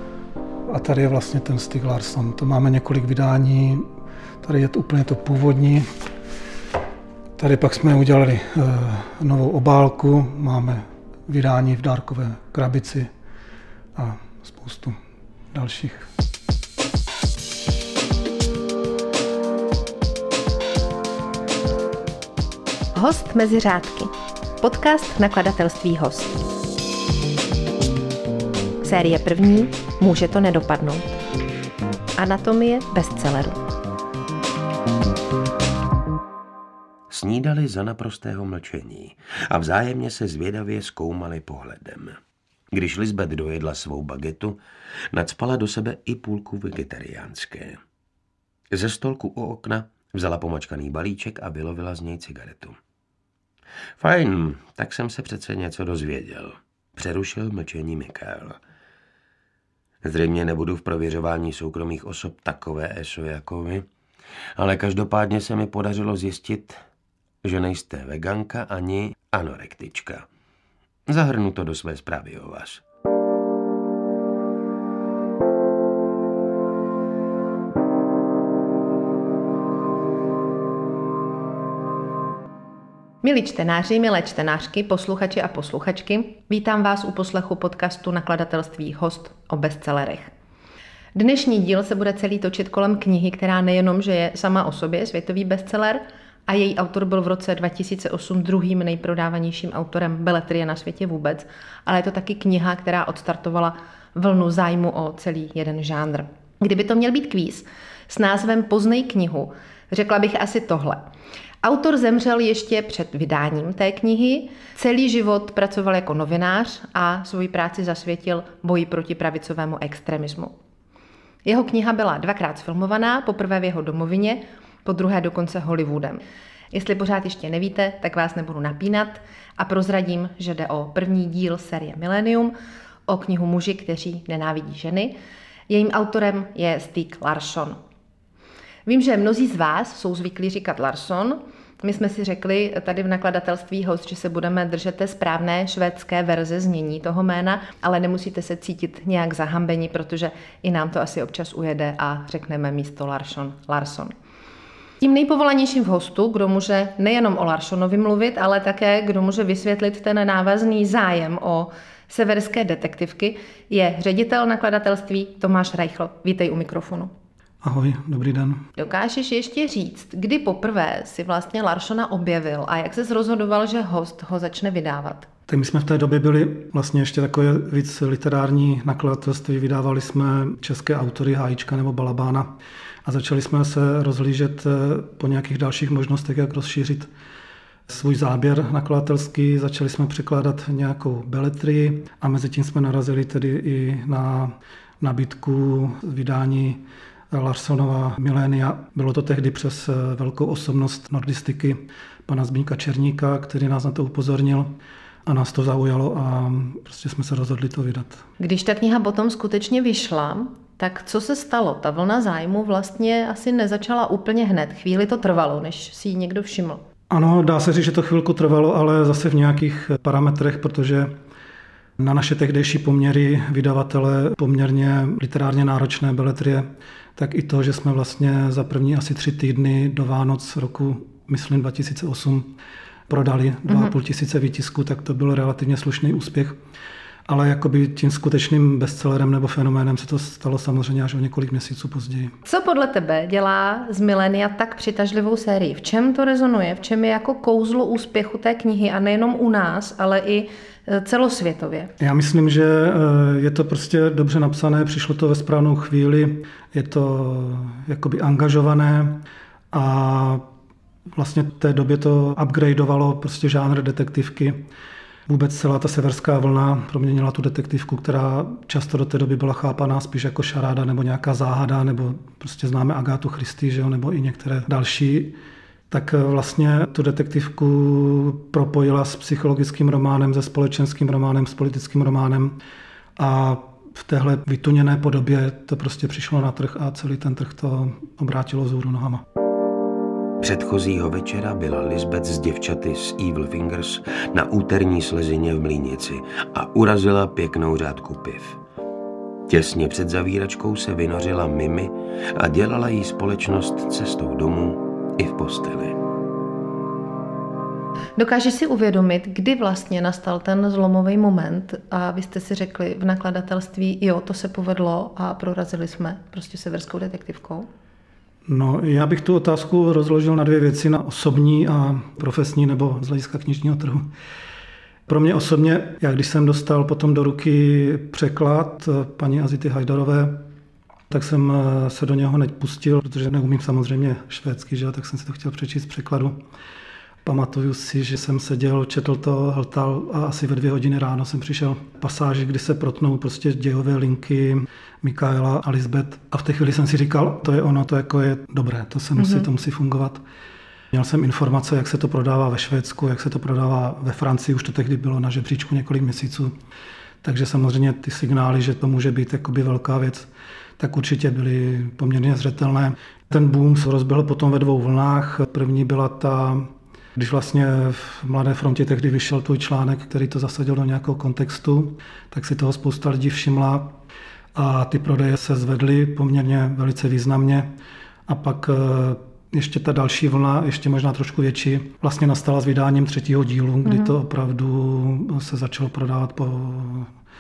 A tady je vlastně ten Stig Larsson. To máme několik vydání. Tady je to úplně to původní. Tady pak jsme udělali e, novou obálku. Máme vydání v dárkové krabici a spoustu dalších. Host mezi řádky. Podcast nakladatelství Host. Série první Může to nedopadnout. Anatomie bestselleru. Snídali za naprostého mlčení a vzájemně se zvědavě zkoumali pohledem. Když Lisbeth dojedla svou bagetu, nadspala do sebe i půlku vegetariánské. Ze stolku u okna vzala pomačkaný balíček a vylovila z něj cigaretu. Fajn, tak jsem se přece něco dozvěděl. Přerušil mlčení Mikael. Zřejmě nebudu v prověřování soukromých osob takové eso jako vy, ale každopádně se mi podařilo zjistit, že nejste veganka ani anorektička. Zahrnu to do své zprávy o vás. Milí čtenáři, milé čtenářky, posluchači a posluchačky, vítám vás u poslechu podcastu nakladatelství Host o bestsellerech. Dnešní díl se bude celý točit kolem knihy, která nejenom, že je sama o sobě světový bestseller, a její autor byl v roce 2008 druhým nejprodávanějším autorem beletrie na světě vůbec, ale je to taky kniha, která odstartovala vlnu zájmu o celý jeden žánr. Kdyby to měl být kvíz s názvem Poznej knihu, řekla bych asi tohle. Autor zemřel ještě před vydáním té knihy. Celý život pracoval jako novinář a svoji práci zasvětil boji proti pravicovému extremismu. Jeho kniha byla dvakrát sfilmovaná, poprvé v jeho domovině, po druhé dokonce Hollywoodem. Jestli pořád ještě nevíte, tak vás nebudu napínat a prozradím, že jde o první díl série Millennium, o knihu Muži, kteří nenávidí ženy. Jejím autorem je Stig Larsson. Vím, že mnozí z vás jsou zvyklí říkat Larson. My jsme si řekli tady v nakladatelství Host, že se budeme držet té správné švédské verze znění toho jména, ale nemusíte se cítit nějak zahambení, protože i nám to asi občas ujede a řekneme místo Larson Larson. Tím nejpovolanějším v hostu, kdo může nejenom o Larsonovi mluvit, ale také kdo může vysvětlit ten návazný zájem o severské detektivky, je ředitel nakladatelství Tomáš Reichl. Vítej u mikrofonu. Ahoj, dobrý den. Dokážeš ještě říct, kdy poprvé si vlastně Larsona objevil a jak se rozhodoval, že host ho začne vydávat? Tak my jsme v té době byli vlastně ještě takové víc literární nakladatelství. Vydávali jsme české autory Hájíčka nebo Balabána a začali jsme se rozhlížet eh, po nějakých dalších možnostech, jak rozšířit svůj záběr nakladatelský. Začali jsme překládat nějakou beletrii a mezi tím jsme narazili tedy i na nabídku vydání Larsonova milénia. Bylo to tehdy přes eh, velkou osobnost nordistiky pana Zbínka Černíka, který nás na to upozornil a nás to zaujalo a prostě jsme se rozhodli to vydat. Když ta kniha potom skutečně vyšla, tak co se stalo? Ta vlna zájmu vlastně asi nezačala úplně hned. Chvíli to trvalo, než si ji někdo všiml. Ano, dá se říct, že to chvilku trvalo, ale zase v nějakých parametrech, protože na naše tehdejší poměry vydavatele poměrně literárně náročné beletrie tak i to, že jsme vlastně za první asi tři týdny do Vánoc roku, myslím 2008, prodali 2,5 mm-hmm. tisíce výtisků, tak to byl relativně slušný úspěch. Ale jakoby tím skutečným bestsellerem nebo fenoménem se to stalo samozřejmě až o několik měsíců později. Co podle tebe dělá z Milenia tak přitažlivou sérii? V čem to rezonuje? V čem je jako kouzlo úspěchu té knihy a nejenom u nás, ale i celosvětově? Já myslím, že e, je to prostě dobře napsané, přišlo to ve správnou chvíli, je to jakoby angažované a vlastně v té době to upgradeovalo prostě žánr detektivky. Vůbec celá ta severská vlna proměnila tu detektivku, která často do té doby byla chápaná spíš jako šaráda nebo nějaká záhada, nebo prostě známe Agátu Christy, že jo, nebo i některé další tak vlastně tu detektivku propojila s psychologickým románem, se společenským románem, s politickým románem a v téhle vytuněné podobě to prostě přišlo na trh a celý ten trh to obrátilo vzhůru nohama. Předchozího večera byla Lisbeth s děvčaty z Evil Fingers na úterní slezině v Mlínici a urazila pěknou řádku piv. Těsně před zavíračkou se vynořila Mimi a dělala jí společnost cestou domů i v posteli. Dokážeš si uvědomit, kdy vlastně nastal ten zlomový moment a vy jste si řekli v nakladatelství, jo, to se povedlo a prorazili jsme prostě severskou detektivkou? No, já bych tu otázku rozložil na dvě věci, na osobní a profesní nebo z hlediska knižního trhu. Pro mě osobně, já když jsem dostal potom do ruky překlad paní Azity Hajdarové, tak jsem se do něho nepustil, protože neumím samozřejmě švédsky, že? tak jsem si to chtěl přečíst z překladu. Pamatuju si, že jsem seděl, četl to, hltal a asi ve dvě hodiny ráno jsem přišel pasáži, kdy se protnou prostě dějové linky Mikaela a Lisbeth. A v té chvíli jsem si říkal, to je ono, to jako je dobré, to se musí, mm-hmm. to musí fungovat. Měl jsem informace, jak se to prodává ve Švédsku, jak se to prodává ve Francii, už to tehdy bylo na žebříčku několik měsíců. Takže samozřejmě ty signály, že to může být jakoby velká věc, tak určitě byly poměrně zřetelné. Ten boom se rozběhl potom ve dvou vlnách. První byla ta když vlastně v Mladé frontě tehdy vyšel tvůj článek, který to zasadil do nějakého kontextu, tak si toho spousta lidí všimla a ty prodeje se zvedly poměrně velice významně. A pak eh, ještě ta další vlna, ještě možná trošku větší, vlastně nastala s vydáním třetího dílu, kdy mhm. to opravdu se začalo prodávat po,